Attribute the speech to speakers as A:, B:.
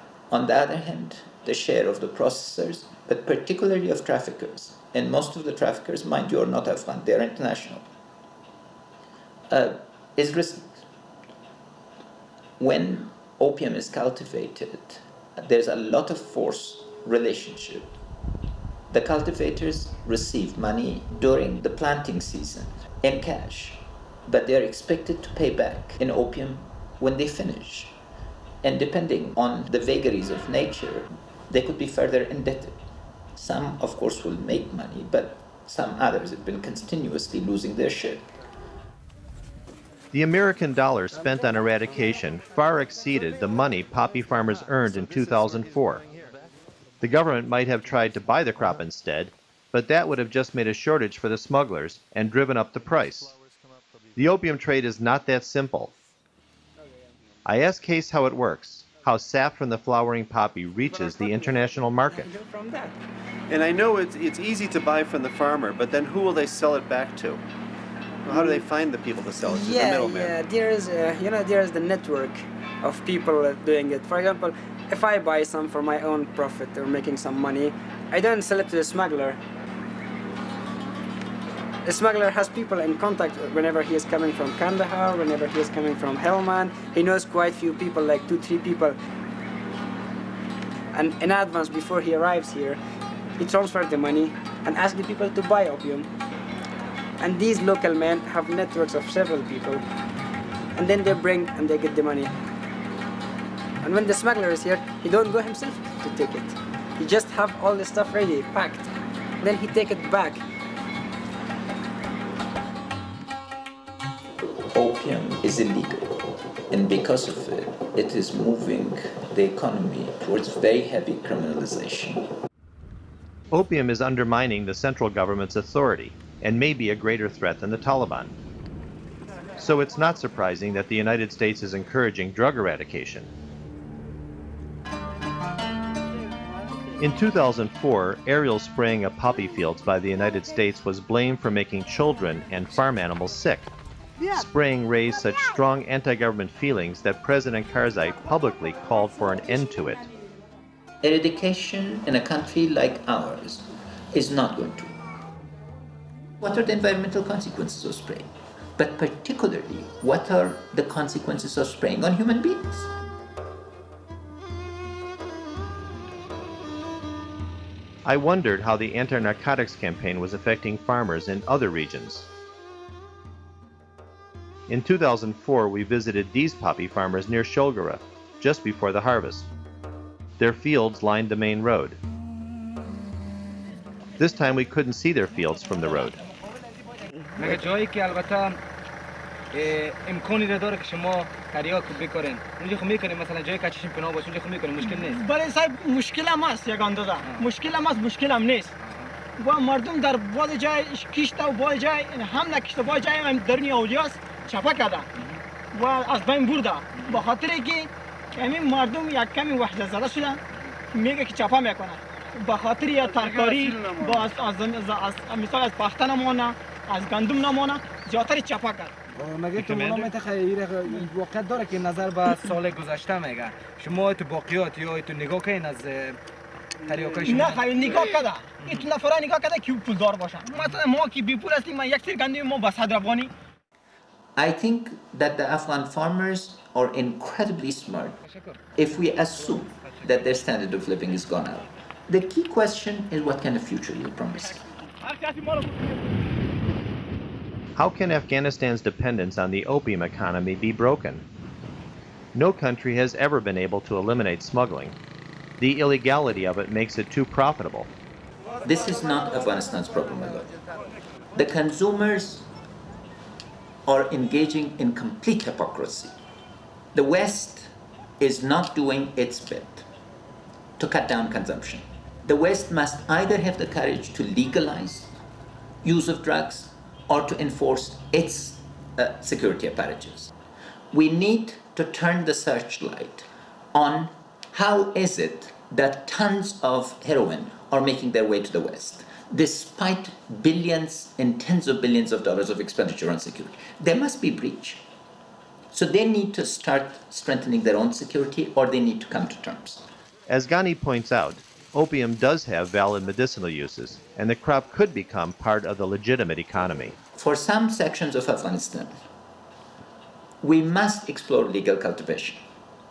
A: On the other hand, the share of the processors, but particularly of traffickers, and most of the traffickers, mind you, are not Afghan, they are international, uh, is recent. When opium is cultivated, there's a lot of force relationship. The cultivators receive money during the planting season in cash, but they are expected to pay back in opium when they finish. And depending on the vagaries of nature, they could be further indebted. Some, of course, will make money, but some others have been continuously losing their share.
B: The American dollar spent on eradication far exceeded the money poppy farmers earned in 2004. The government might have tried to buy the crop instead, but that would have just made a shortage for the smugglers and driven up the price. The opium trade is not that simple. I asked Case how it works, how sap from the flowering poppy reaches the international market.
C: And I know it's, it's easy to buy from the farmer, but then who will they sell it back to? How do they find the people to sell it to? the
D: Yeah,
C: middleman.
D: yeah. There is, uh, you know, there is the network of people doing it. For example, if I buy some for my own profit or making some money, I don't sell it to the smuggler. The smuggler has people in contact whenever he is coming from Kandahar, whenever he is coming from Helmand. He knows quite few people, like two, three people. And in advance, before he arrives here, he transfers the money and asks the people to buy opium. And these local men have networks of several people. And then they bring and they get the money. And when the smuggler is here, he don't go himself to take it. He just have all the stuff ready, packed. Then he take it back.
A: opium is illegal, and because of it, it is moving the economy towards very heavy criminalization.
B: Opium is undermining the central government's authority and may be a greater threat than the Taliban. So it's not surprising that the United States is encouraging drug eradication. In 2004, aerial spraying of poppy fields by the United States was blamed for making children and farm animals sick. Spraying raised such strong anti government feelings that President Karzai publicly called for an end to it.
A: Eradication in a country like ours is not going to. What are the environmental consequences of spraying? But particularly, what are the consequences of spraying on human beings?
B: I wondered how the anti narcotics campaign was affecting farmers in other regions. In 2004, we visited these poppy farmers near Shulgara, just before the harvest. Their fields lined the main road. This time we couldn't see their fields from the road.
E: مگه جایی که البته امکانی را داره که شما تریاک بکارین اونجا خب می‌کنیم مثلا جایی که چشم پناه باشه اونجا خب می‌کنیم مشکل نیست.
F: برای صاحب مشکل هم هست یک اندازه مشکل هم هست مشکل هم نیست. و مردم در بعض جای کشته و بعض جای هم نکشته بعض جای هم درنی اولیاس چپه کرده و از بین برده. به خاطر که همین مردم یک کمی وحده زده شدن. میگه که چپه می‌کنه به خاطر یه ترکاری با از, از, از, از مثال از پخته نمانه از گندم نمانه زیادتر چپا کرد
E: مگه تو مولا میتخیل واقعیت داره که نظر به سال گذشته میگه. شما تو باقیات یا تو نگاه کن از تریاکای شما
F: نه خیلی نگاه کرده این تو نفره نگاه کرده که پول دار باشن. مثلا ما که بی پول هستیم ما یک سر گندم ما بس افغانی.
A: I think that the Afghan farmers are incredibly smart. if we assume that their standard of living is gone up. The key question is what kind of future you promise.
B: How can Afghanistan's dependence on the opium economy be broken? No country has ever been able to eliminate smuggling. The illegality of it makes it too profitable.
A: This is not Afghanistan's problem alone. The consumers are engaging in complete hypocrisy. The West is not doing its bit to cut down consumption. The West must either have the courage to legalize use of drugs or to enforce its uh, security apparatus. We need to turn the searchlight on how is it that tons of heroin are making their way to the West, despite billions and tens of billions of dollars of expenditure on security. There must be breach. So they need to start strengthening their own security or they need to come to terms.
B: As Ghani points out, opium does have valid medicinal uses, and the crop could become part of the legitimate economy.
A: For some sections of Afghanistan, we must explore legal cultivation.